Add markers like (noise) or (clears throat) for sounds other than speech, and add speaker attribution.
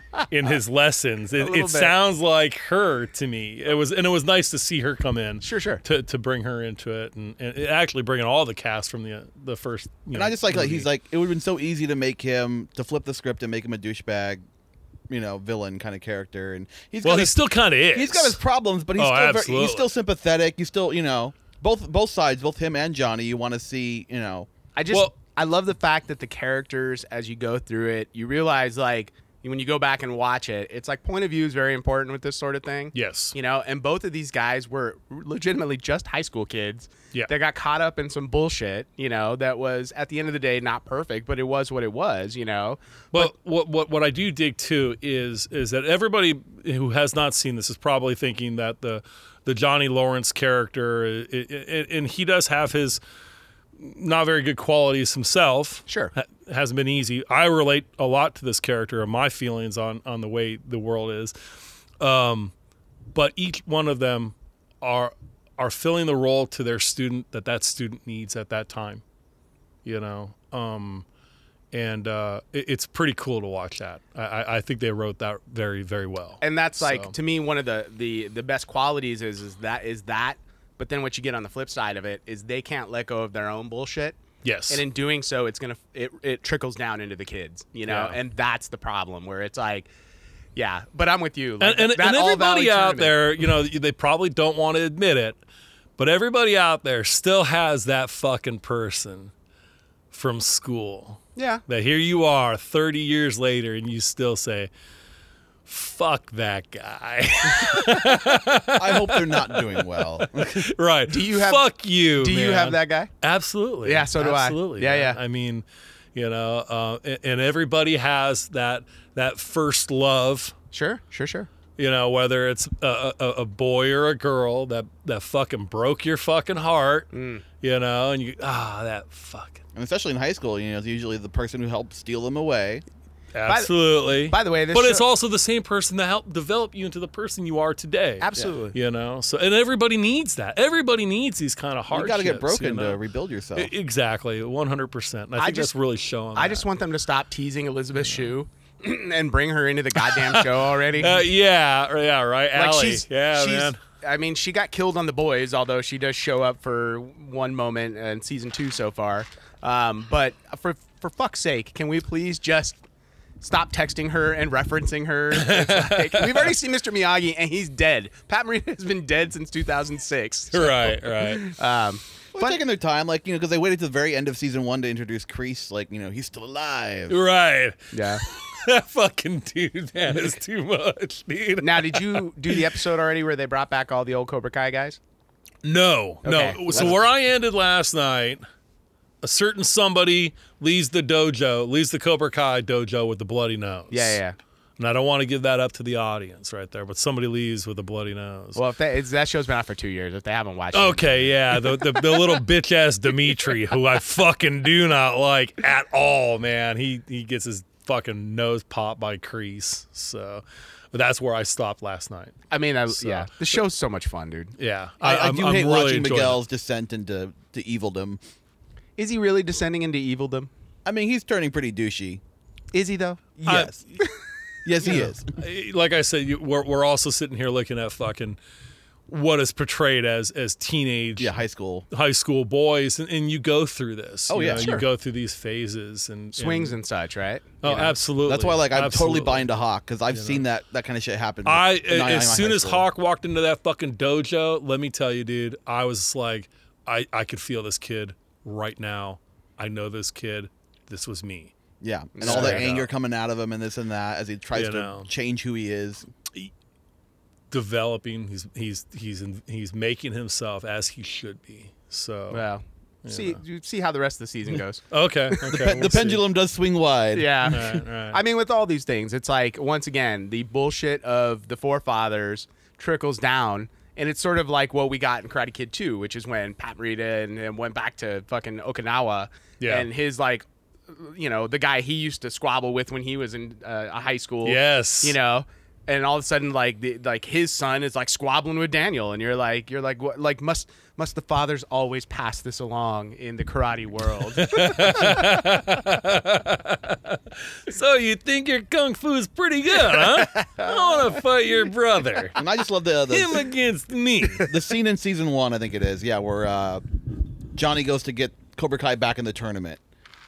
Speaker 1: In his lessons, it,
Speaker 2: little
Speaker 1: it
Speaker 2: bit.
Speaker 1: sounds like her to me. It was, and it was nice to see her come in.
Speaker 2: Sure, sure.
Speaker 1: To, to bring her into it, and, and actually bringing all the cast from the the first. You
Speaker 3: And I just like, like he's like it would have been so easy to make him to flip the script and make him a douchebag, you know, villain kind of character. And he's
Speaker 1: well,
Speaker 3: got
Speaker 1: he
Speaker 3: his-
Speaker 1: still kind of is.
Speaker 3: he's got his problems, but he's
Speaker 1: Oh,
Speaker 3: still very,
Speaker 1: absolutely.
Speaker 3: he's still sympathetic. You still you know both both sides, both him and Johnny. You want to see you know
Speaker 2: I just
Speaker 1: Well-
Speaker 2: I love the fact that the characters as you go through it, you realize like when you go back and watch it, it's like point of view is very important with this sort of thing.
Speaker 1: Yes.
Speaker 2: You know, and both of these guys were legitimately just high school kids.
Speaker 1: Yeah.
Speaker 2: That got caught up in some bullshit, you know, that was at the end of the day not perfect, but it was what it was, you know.
Speaker 1: But what what what I do dig too is is that everybody who has not seen this is probably thinking that the the Johnny Lawrence character i- i- i- and he does have his not very good qualities himself.
Speaker 2: Sure.
Speaker 1: Ha- hasn't been easy. I relate a lot to this character and my feelings on on the way the world is. Um, but each one of them are are filling the role to their student that that student needs at that time. You know. Um, and uh, it, it's pretty cool to watch that. I- I, I think they wrote that very, very well.
Speaker 2: and that's like
Speaker 1: So-
Speaker 2: to me one of the the the best qualities is is that is that but then what you get on the flip side of it is they can't let go of their own bullshit
Speaker 1: Yes.
Speaker 2: and in doing so it's gonna it, it trickles down into the kids you know
Speaker 1: Yeah.
Speaker 2: and that's the problem where it's like yeah but i'm with you like,
Speaker 1: and, and,
Speaker 2: that
Speaker 1: and
Speaker 2: All Valley
Speaker 1: everybody out
Speaker 2: tournament-
Speaker 1: there, you know, they probably don't want to admit it, but everybody out there still has that fucking person from school
Speaker 2: yeah
Speaker 1: that here you are 30 years later and you still say, fuck that guy. (laughs)
Speaker 3: I hope they're not doing well. (laughs)
Speaker 1: right.
Speaker 2: Do you have-
Speaker 1: fuck you.
Speaker 2: do you have
Speaker 1: Oh, man.
Speaker 2: that guy
Speaker 1: Absolutely.
Speaker 2: Yeah, so do I.
Speaker 1: Absolutely,
Speaker 2: Yeah,
Speaker 1: man.
Speaker 2: yeah.
Speaker 1: I mean, you know, uh, and, and everybody has that that first love.
Speaker 2: sure sure sure
Speaker 1: You know, whether it's a, a, a boy or a girl that that fucking broke your fucking heart.
Speaker 2: Mm.
Speaker 1: You know, and you ah that fucking
Speaker 3: and especially in high school, you know, it's usually the person who helped steal them away.
Speaker 1: absolutely.
Speaker 2: by the way, this
Speaker 1: but it's
Speaker 2: show-
Speaker 1: also the same person that helped develop you into the person you are today.
Speaker 2: Absolutely.
Speaker 1: You know, so and everybody needs that. Everybody needs these kind of
Speaker 3: you
Speaker 1: hardships.
Speaker 3: got to get broken
Speaker 1: you know?
Speaker 3: to rebuild yourself.
Speaker 1: E- Exactly, one hundred percent. I think
Speaker 2: just-
Speaker 1: that's really showing.
Speaker 2: i
Speaker 1: that.
Speaker 2: just want them to stop teasing elizabeth shue (clears throat) and bring her into the
Speaker 1: (laughs)
Speaker 2: goddamn show already
Speaker 1: Uh, yeah, r- yeah, right.
Speaker 2: like
Speaker 1: Allie.
Speaker 2: she's
Speaker 1: yeah,
Speaker 2: she's
Speaker 1: man.
Speaker 2: I mean, she got killed on the boys, although she does show up for one moment in season two so far. Um, but for for fuck's sake, can we please just stop texting her and referencing her? It's like- we've already seen Mr. Miyagi, and he's dead. Pat Morita has been dead since
Speaker 1: (laughs)
Speaker 2: 2006.
Speaker 1: Right,
Speaker 2: (laughs)
Speaker 1: right.
Speaker 2: Um,
Speaker 3: Well, they're taking their time, like you know, because they waited to the very end of season one to introduce Crease. Like you know, he's still alive.
Speaker 1: Right.
Speaker 2: yeah.
Speaker 1: That fucking dude, that is too much, dude.
Speaker 2: Now, did you do the episode already where they brought back all the old Cobra Kai guys?
Speaker 1: No,
Speaker 2: Okay.
Speaker 1: no. So where I ended last night, a certain somebody leaves the dojo, leaves the Cobra Kai dojo with the bloody nose.
Speaker 2: Yeah, yeah. yeah.
Speaker 1: And I don't want to give that up to the audience right there, but somebody leaves with a bloody nose.
Speaker 2: Well, if they, it's, that show's been out for two years. If they haven't watched it,
Speaker 1: Okay, yeah, the the, the little bitch ass Dimitri, who I fucking do not like at all, man. He he gets his fucking nose popped by Crease, so but that's where I stopped last night.
Speaker 2: I mean, I, yeah, the show's so much fun, dude.
Speaker 1: Yeah,
Speaker 3: I, I
Speaker 1: I'm-
Speaker 3: do
Speaker 1: I'm
Speaker 3: hate
Speaker 1: really
Speaker 3: watching
Speaker 1: enjoying it.
Speaker 3: Miguel's descent into to evildom.
Speaker 2: Is he really descending into evildom?
Speaker 3: I mean, he's turning pretty douchey.
Speaker 2: Is he though?
Speaker 1: (laughs)
Speaker 3: Yes. yes, he is.
Speaker 1: Eh, like I said, you, we're, we're also sitting here looking at fucking what is portrayed as as teenage
Speaker 3: Yeah, high school.
Speaker 1: high school boys, and, and you go through this.
Speaker 3: Oh,
Speaker 1: you
Speaker 3: yeah,
Speaker 1: know,
Speaker 3: sure.
Speaker 1: you go through these phases and
Speaker 2: Swings
Speaker 1: And,
Speaker 2: and such, right?
Speaker 1: oh, absolutely.
Speaker 3: That's why, like, I'm
Speaker 1: absolutely.
Speaker 3: totally buying to Hawk because I've seen that that kind of shit happen.
Speaker 1: I
Speaker 3: when was in
Speaker 1: as soon
Speaker 3: high
Speaker 1: as
Speaker 3: school.
Speaker 1: Hawk walked into that fucking dojo, let me tell you, dude, I was like, I I could feel this kid right now. I know this kid. This was me.
Speaker 3: yeah, and all the
Speaker 1: Straight
Speaker 3: anger
Speaker 1: up.
Speaker 3: coming out of him and this and that as he tries
Speaker 1: You
Speaker 3: to
Speaker 1: know.
Speaker 3: change who he is.
Speaker 1: Developing. He's he's he's in, he's making himself as he should be. So
Speaker 2: Well, see you see how the rest of the season goes.
Speaker 1: okay, okay.
Speaker 3: The, pe-
Speaker 1: we'll
Speaker 3: the
Speaker 1: see.
Speaker 3: pendulum does swing wide.
Speaker 2: yeah. (laughs)
Speaker 1: All right, all right.
Speaker 2: I mean, with all these things, it's like once again the bullshit of the forefathers trickles down, and it's sort of like what we got in Karate Kid Two, which is when Pat Morita and, and went back to fucking Okinawa,
Speaker 1: Yeah.
Speaker 2: and his like, you know, the guy he used to squabble with when he was in uh, high school,
Speaker 1: Yes.
Speaker 2: you know. And all of a sudden, like the, like his son is like squabbling with Daniel, and you're like you're like what like must must the fathers always pass this along in the karate
Speaker 1: (laughs)
Speaker 2: world?
Speaker 1: So you think your kung fu is pretty good, huh? I want to fight your
Speaker 3: (laughs)
Speaker 1: brother.
Speaker 3: And I just love the the,
Speaker 1: Him against me.
Speaker 3: the scene in season one, I think it is. Yeah, where uh, Johnny goes to get Cobra Kai back in the tournament,